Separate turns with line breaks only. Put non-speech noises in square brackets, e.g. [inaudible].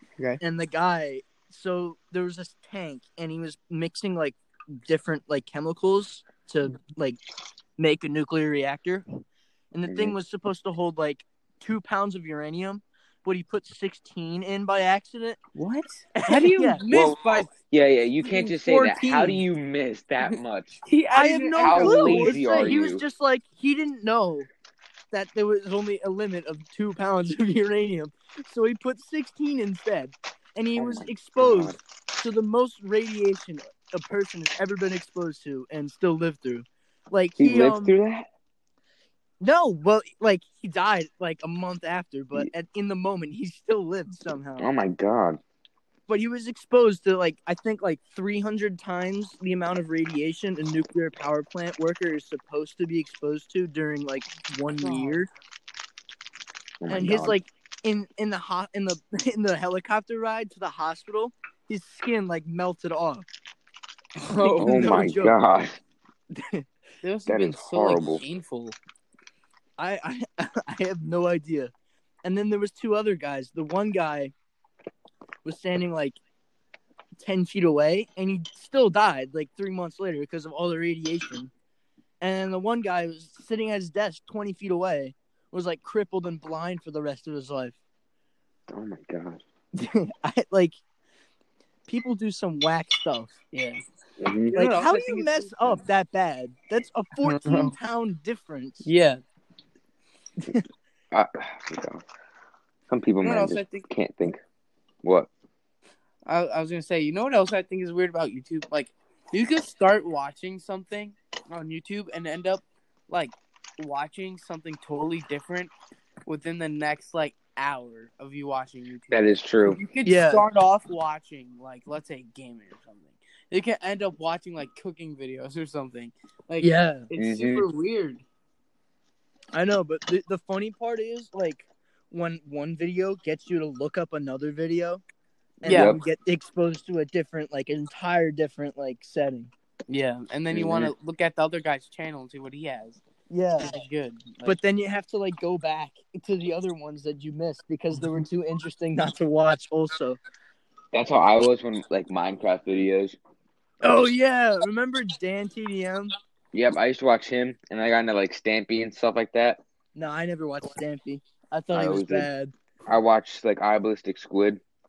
Okay.
and the guy so there was this tank and he was mixing like different like chemicals to like make a nuclear reactor and the thing was supposed to hold like two pounds of uranium what he put 16 in by accident?
[laughs] What? How do you
Yeah.
miss
Whoa.
by?
Yeah, yeah. You can't just say that. How
14.
do you miss
[laughs]
that much?
He,
I have no
How
clue.
[laughs]
lazy
It's like
are
he was
you?
just like he didn't know that there was only a limit of two pounds of [laughs] uranium, so he put 16 instead, and he
Oh
was
my
exposed to the most radiation a person has ever been exposed to and still lived through. Like
He
he,
lived
um,
through that.
no, well, like he died like a month after, but
Ye-
at, in the moment he still lived somehow.
Oh my god.
but he was exposed to like I think like 300 times the amount of radiation a nuclear power plant worker is supposed to be exposed to during like one
God.
year.
Oh my
and his
God.
[laughs]
like in in the ho- in the [laughs] in the helicopter ride to the hospital, his skin like melted off.
Oh,
Oh
no
my
joke.
god.
that must
that
have been
is
so like,
horrible.
painful.
I I, [laughs] I have no idea. And then there was two other guys. The one guy was standing like 10 feet away and he still died like three months later because of all the radiation. And the one guy was sitting at his desk 20 feet away, was like crippled and blind for the rest of his life. [laughs]
Oh my god.
I, like, people do some whack stuff.
Yeah.
Mhm.
You know
Like,
what else
how
I
do you
think
mess
is-
up that bad? That's a
don't know. [laughs]
14 pound difference.
Yeah.
I- you know, some people
You know what
might
else
just
I think?
can't think. What?
I, I was gonna say, you know what else I think is weird about YouTube? Like, you could start watching something on YouTube and end up like watching something totally different within the next like hour of you watching YouTube.
That is true.
You could
Yeah.
start off watching like let's say gaming or something. You could end up watching like cooking videos or something. Like,
Yeah.
it's
Mhm.
super weird.
I know, but the, the funny part is like when one video gets you to look up another video, and
Yeah.
then you get exposed to a different, like entire different, like setting.
Yeah, and then you
Mhm.
want to look at the other guy's channel and see what he has.
Yeah,
Which is good.
but then you have to like go back to the other ones that you missed because they were too interesting not to watch. Also,
That's how I was when like Minecraft videos.
oh yeah, remember Dan TDM?
Yep, I used to watch him, and I got into like Stampy and stuff like that.
No, I never watched Stampy. I thought
I
he was
always did.
bad.
I watched like Iballistic Squid.